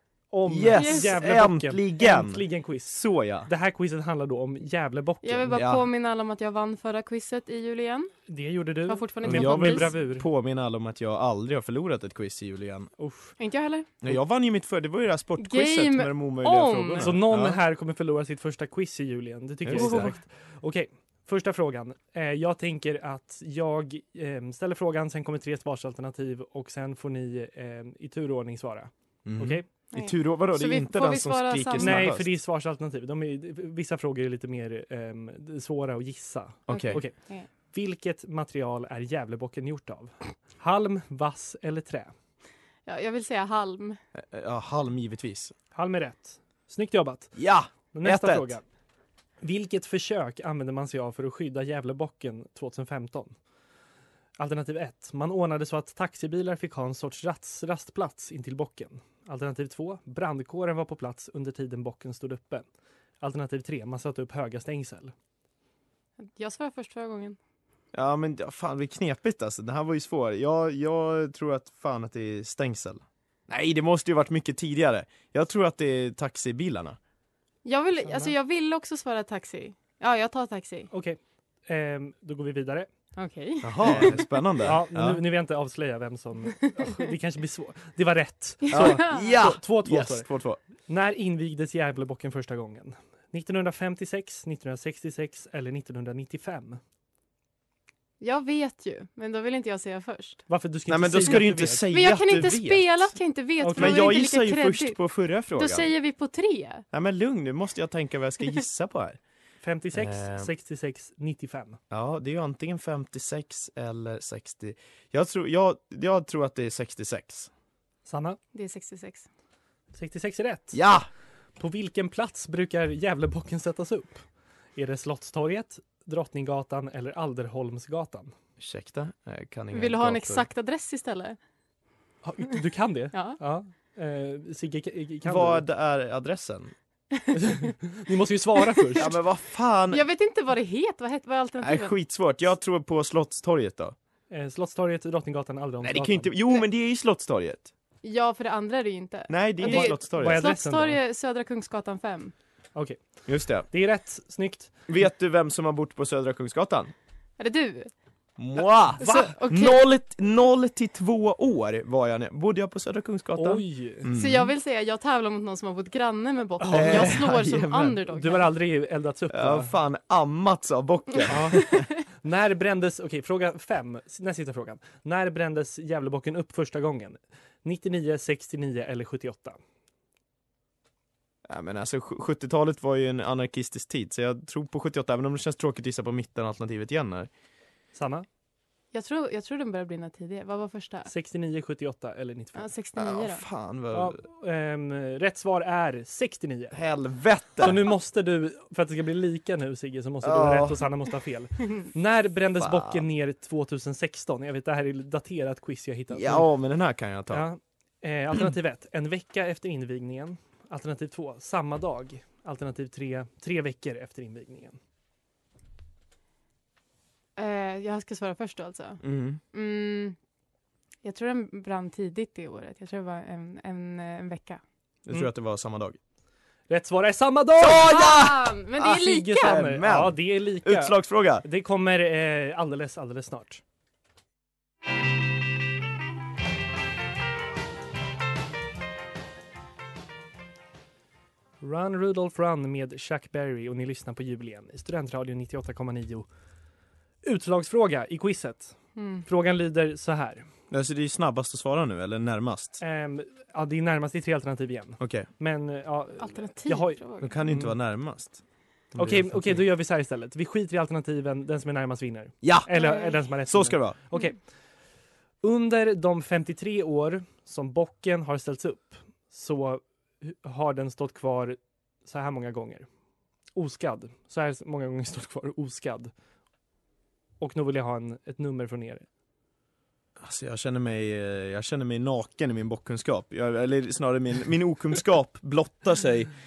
Om Yes, Gävlebocken. äntligen. Äntligen quiz. Så ja! Det här quizet handlar då om Gävlebocken. Jag vill bara Ja. påminna alla om att jag vann förra quizet i jul igen. Det gjorde Jag du. har fortfarande Med inte Jag fått vill pris. bravur. Påminna alla om att jag aldrig har förlorat ett quiz i jul igen. Usch. Inte jag heller. Nej, jag vann ju mitt förra, det var ju det här sportquizet Game med de omöjliga on. frågorna. Så någon Ja. här kommer förlora sitt första quiz i jul igen. Det tycker jag är Just det. starkt. Okej, första frågan. Eh, jag tänker att jag eh, ställer frågan, sen kommer tre svarsalternativ och sen får ni eh, i turordning svara. Mm. Okej? I tur, vadå, Så det är vi- inte får den vi som svara skriker samma? snabbast? Nej, för det är svarsalternativ. De är, vissa frågor är lite mer eh, svåra att gissa. Okej. Okej. Okej. Vilket material är Gävlebocken gjort av? Halm, vass eller trä? Ja, jag vill säga halm. Ja, halm givetvis. Halm är rätt. Snyggt jobbat! Ja! Nästa 1-1. fråga. Vilket försök använde man sig av för att skydda Gävlebocken 2015? Alternativ 1. Man ordnade så att taxibilar fick ha en sorts rats, rastplats intill bocken. Alternativ 2. Brandkåren var på plats under tiden bocken stod uppe. Alternativ 3. Man satte upp höga stängsel. Jag svarade först förra gången. Ja men ja, fan det är knepigt alltså, den här var ju svår. Jag, jag tror att fan att det är stängsel. Nej det måste ju varit mycket tidigare. Jag tror att det är taxibilarna. Jag vill, Samma. alltså jag vill också svara taxi. Ja, jag tar taxi. Okej, ehm, då går vi vidare. Okej. Jaha, spännande. Ja, Ja. Nu, nu vill jag inte avslöja vem som... Ugh, det kanske blir svårt. Det var rätt. Ja. Två- ja. 2-2 står det. Yes, 2-2. När invigdes Gävlebocken första gången? 1956, 1966 eller 1995? Jag vet ju, men då vill inte jag säga först. Varför du ska Nej inte men då säga ska att du inte vet. säga Men jag kan att inte du vet. spela att jag inte vet, Okej. för Men då är jag det inte gissar ju lika först kreddigt. på förra frågan. Då säger vi på tre. Nej men lugn nu måste jag tänka vad jag ska gissa på här. 56, Eh. 66, 95. Ja, det är ju antingen 56 eller 60. Jag tror, jag, jag tror att det är 66. Sanna, Det är 66. 66 är rätt. Ja! På vilken plats brukar Gävlebocken sättas upp? Är det Slottstorget, Drottninggatan eller Alderholmsgatan? Ursäkta, jag kan inga Vill du ha en gator. exakt adress istället? Ha, Du kan det? Ja. Ja. Eh, Sigge, ka- kan du? Vad är adressen? Ni måste ju svara först. Ja men vad fan! Jag vet inte vad det heter. Vad, het, vad är Nej alternativen? skitsvårt, jag tror på Slottstorget då. Eh, Slottstorget, Drottninggatan, Allrumsgatan. Nej det kan ju inte, jo men det är ju Slottstorget. ja, för det andra är det ju inte. Nej det är Ja, ju det- Vad Slottstorget. är- adressen då? Slottstorget, Södra Kungsgatan 5. Okej, Just det. det är rätt. Snyggt. Vet du vem som har bott på Södra Kungsgatan? Alltså, Är det du? Moi! Så, Va? okej. Noll, noll till två år var jag när, bodde jag på Södra Kungsgatan? Oj! Mm. Så jag vill säga, jag tävlar mot någon som har bott granne med botten. Ja. Jag slår som Jajamän. underdog. Du har aldrig eldats upp? Jag har va? fan ammats av bocken. Ja. När brändes, okej fråga fem, näst sista frågan. När brändes Gävlebocken upp första gången? 99, 69 eller 78? Nej men alltså sj- 70-talet var ju en anarkistisk tid så jag tror på 78 även om det känns tråkigt att gissa på mittenalternativet igen här. Sanna? Jag, tror, jag tror den började brinna tidigare. Vad var första? 69, 78 eller 95? Ja, 69 Ja, då. fan vad... Ja, ehm, rätt svar är 69. Helvete! Så nu måste du, för att det ska bli lika nu Sigge, så måste du Ja. ha rätt och Sanna måste ha fel. När brändes Fan. bocken ner 2016? Jag vet, det här är daterat quiz jag hittat. Ja, men den här kan jag ta. Ja. Eh, alternativ 1, en vecka efter invigningen. Alternativ 2, samma dag. Alternativ 3, tre veckor efter invigningen. Eh, jag ska svara först då alltså. Mm. Mm, jag tror den brann tidigt det året. Jag tror det var en, en, en vecka. Jag tror Mm. att det var samma dag. Rätt svar är samma dag! Fan! Men det Ah, är lika! Sigge Sammer. Men. Ja, det är lika. Utslagsfråga! Det kommer eh, alldeles, alldeles snart. Run Rudolph Run med Chuck Berry och ni lyssnar på jul igen i Studentradion 98,9. Utslagsfråga i quizet. Mm. Frågan lyder så här. Alltså det är ju snabbast att svara nu, eller närmast? Ehm, ja, det är närmast i tre alternativ igen. Okej, Men eh, ja, Alternativ. Jag har ju- fråga. då kan det ju inte Mm. vara närmast. Mm, Det blir okej, helt okej, då okej. gör vi så här istället. Vi skiter i alternativen. Den som är närmast vinner. Ja! Eller, Nej. eller den som har rätt Så vinner. ska det vara. Okej. Under de 53 år som bocken har ställts upp så har den stått kvar så här många gånger. Oskadd. Så här många gånger stått kvar oskadd. Och nu vill jag ha en, ett nummer från er. Alltså jag känner mig, eh, jag känner mig naken i min bockkunskap. Jag, eller snarare min, min okunskap blottar sig